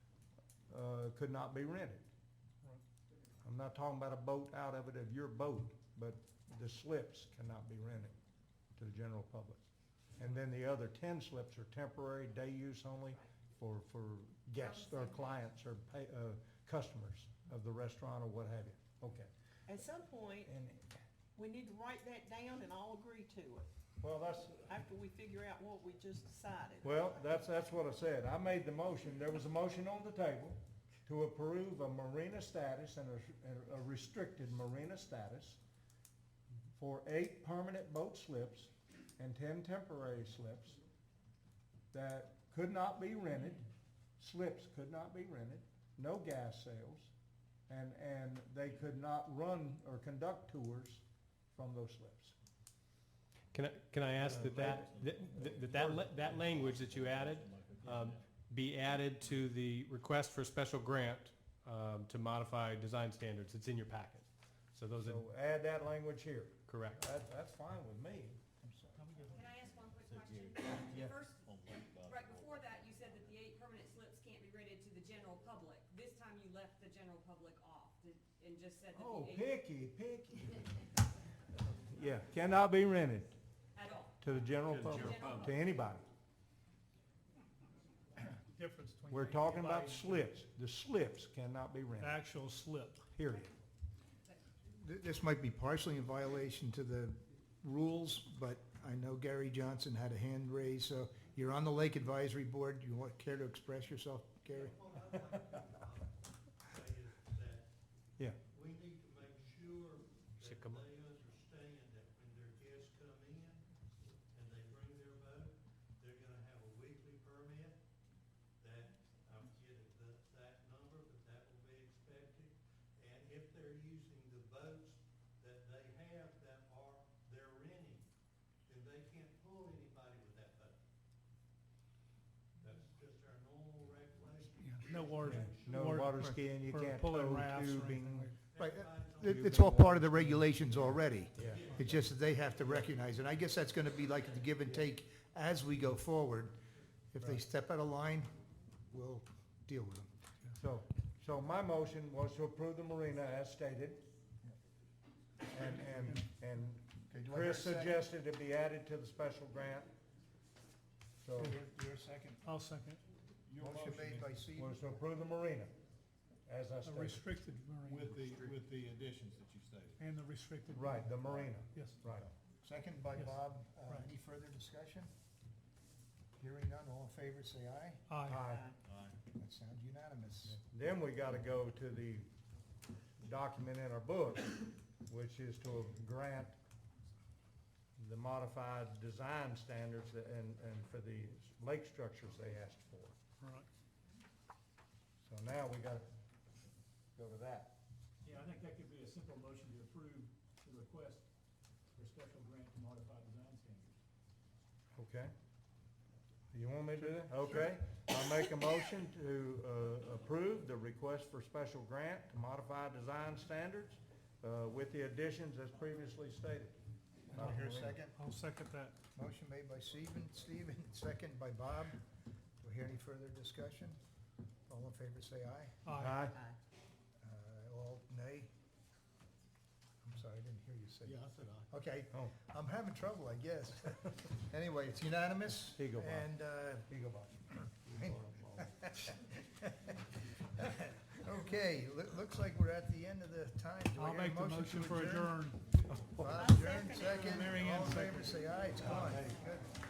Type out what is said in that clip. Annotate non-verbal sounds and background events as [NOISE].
uh, could not be rented. I'm not talking about a boat out of it, of your boat, but the slips cannot be rented to the general public. And then the other ten slips are temporary, day use only for, for guests or clients or pay, uh, customers of the restaurant or what have you. Okay. At some point, And, we need to write that down and all agree to it, well, that's, after we figure out what we just decided. Well, that's, that's what I said. I made the motion. There was a motion on the table to approve a marina status and a, and a restricted marina status for eight permanent boat slips and ten temporary slips that could not be rented, slips could not be rented, no gas sales, and, and they could not run or conduct tours from those slips. Can I, can I ask that that, Uh, that, that, that, la- that language that you added um, be added to the request for special grant um, to modify design standards? It's in your packet. So those are So add that language here. correct. That, that's fine with me. Can I ask one quick question? Yeah. First, right before that, you said that the eight permanent slips can't be rented to the general public. This time you left the general public off did- and just said that Oh, the eight picky, picky. Yeah, cannot be rented at all. to the general To the public, general public. to anybody. Difference between. We're talking about anybody- Uh, slips. The slips cannot be rented, Actual slip. period. Th- This might be partially in violation to the rules, but I know Gary Johnson had a hand raised, so you're on the Lake Advisory Board. You want, care to express yourself, Gary? say is that Yeah. we need to make sure that Sycamore. they understand that when their guests come in and they bring their boat, they're gonna have a weekly permit that, I'm forgetting the, that number, but that will be expected. And if they're using the boats that they have that are, they're renting, then they can't pull anybody with that boat. That's just our normal regulation. No water. No water skiing, you for can't pulling tow rafts or anything tubing. like- Right, uh, Everybody's on it- it's all part of the regulations already. Yeah. It's just that they have to recognize, it. I guess that's gonna be like the give and take as we go forward. If they step out of line, we'll deal with them. So, so my motion was to approve the marina as stated. And, and, and Chris suggested it be added to the special grant. So, second. I'll second. Motion made by Seaver. was to approve the marina as I A stated. restricted marina With the, with the additions that you stated. and the restricted. Right, the marina, Yes. right. Second by Yes. Bob. Uh, Right. Any further discussion? Hearing none, all in favor, say aye. Aye. Aye. That sounds unanimous. Then we gotta go to the document in our book, which is to grant the modified design standards that- and, and for the lake structures they asked for. Right. So now we gotta go to that. Yeah, I think that could be a simple motion to approve the request for special grant to modify design standards. Okay. You want me to do that? Okay. I make a motion to, uh, approve the request for special grant to modify design standards, uh, with the additions as previously stated. Do I hear a second? I'll second that. Motion made by Steven, Steven, second by Bob. Do we hear any further discussion? All in favor, say aye. Aye. Aye. Uh, All nay? I'm sorry, I didn't hear you say. Yeah, I said aye. [LAUGHS] Okay, Oh, I'm having trouble, I guess. [LAUGHS] Anyway, it's unanimous. Here you go, Bob. And, uh, here you go, Bob. [LAUGHS] okay, loo- looks like we're at the end of the time. Do I I'll hear a make the motion to for adjourn. Bob, I'll adjourn, second it. second. Mary Ann, All in favor, say aye. It's gone.